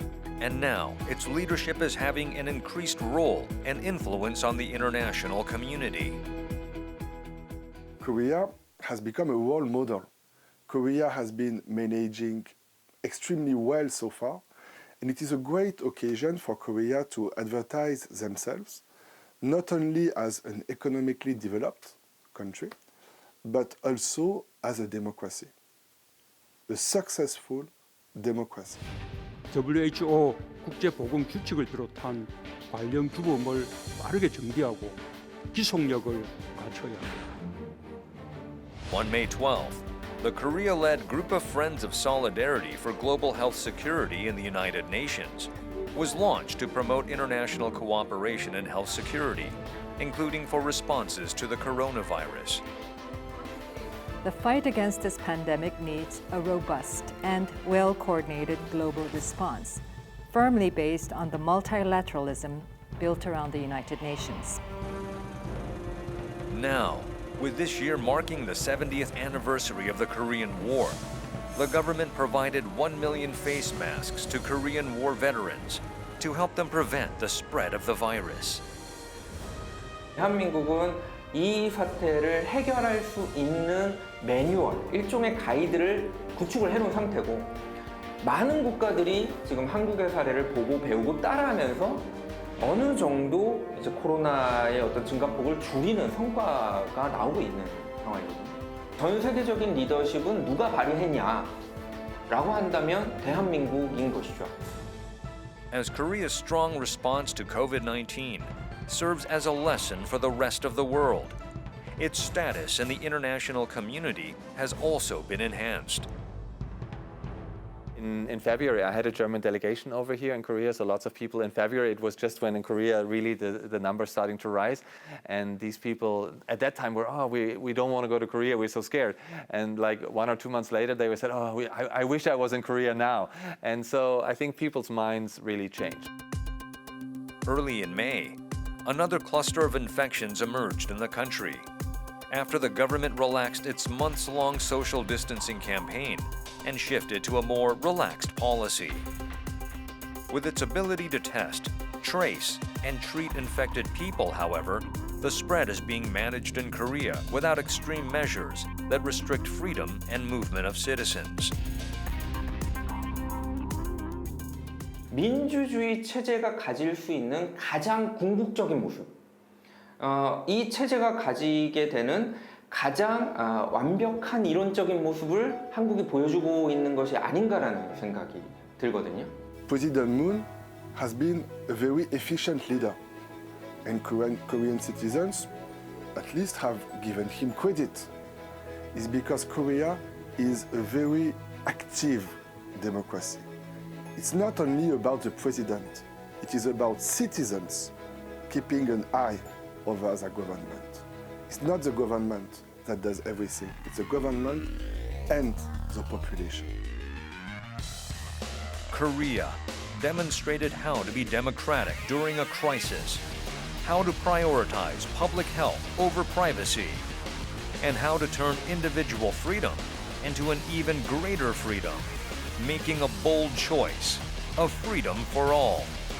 And now, its leadership is having an increased role and influence on the international community. Korea has become a role model. Korea has been managing extremely well so far, and it is a great occasion for Korea to advertise themselves not only as an economically developed country, but also as a democracy, a successful democracy. WHO 규칙을 비롯한 관련 규범을 빠르게 정비하고 기속력을 갖춰야 합니다. On May 12th, the Korea-led Group of Friends of Solidarity for Global Health Security in the United Nations was launched to promote international cooperation in health security, including for responses to the coronavirus. The fight against this pandemic needs a robust and well coordinated global response, firmly based on the multilateralism built around the United Nations. Now, with this year marking the 70th anniversary of the Korean War, the government provided 1 million face masks to Korean War veterans to help them prevent the spread of the virus. 대한민국은 이 사태를 해결할 수 있는 매뉴얼, 일종의 가이드를 구축을 해놓은 상태고 많은 국가들이 지금 한국의 사례를 보고 배우고 따라하면서 어느 정도 이제 코로나의 어떤 증가폭을 줄이는 성과가 나오고 있는 상황이거든요. 전 세계적인 리더십은 누가 발휘했냐? 라고 한다면 대한민국인 것이죠. As Korea's strong response to COVID 19 serves as a lesson for the rest of the world, its status in the international community has also been enhanced. In, in February, I had a German delegation over here in Korea, so lots of people in February. It was just when in Korea really the, the numbers starting to rise. And these people at that time were, oh, we, we don't want to go to Korea, we're so scared. And like one or two months later, they were said, oh, we, I, I wish I was in Korea now. And so I think people's minds really changed. Early in May, another cluster of infections emerged in the country. After the government relaxed its months long social distancing campaign and shifted to a more relaxed policy. With its ability to test, trace, and treat infected people, however, the spread is being managed in Korea without extreme measures that restrict freedom and movement of citizens. 민주주의 체제가 가질 수 있는 가장 궁극적인 모습. 어, 이 체제가 가지게 되는 가장 어, 완벽한 이론적인 모습을 한국이 보여주고 있는 것이 아닌가라는 생각이 들거든요. President Moon has been a very efficient leader, and Korean, Korean citizens at least have given him credit. Is because Korea is a very active democracy. It's not only about the president, it is about citizens keeping an eye over the government. It's not the government that does everything, it's the government and the population. Korea demonstrated how to be democratic during a crisis, how to prioritize public health over privacy, and how to turn individual freedom into an even greater freedom, making a bold choice of freedom for all.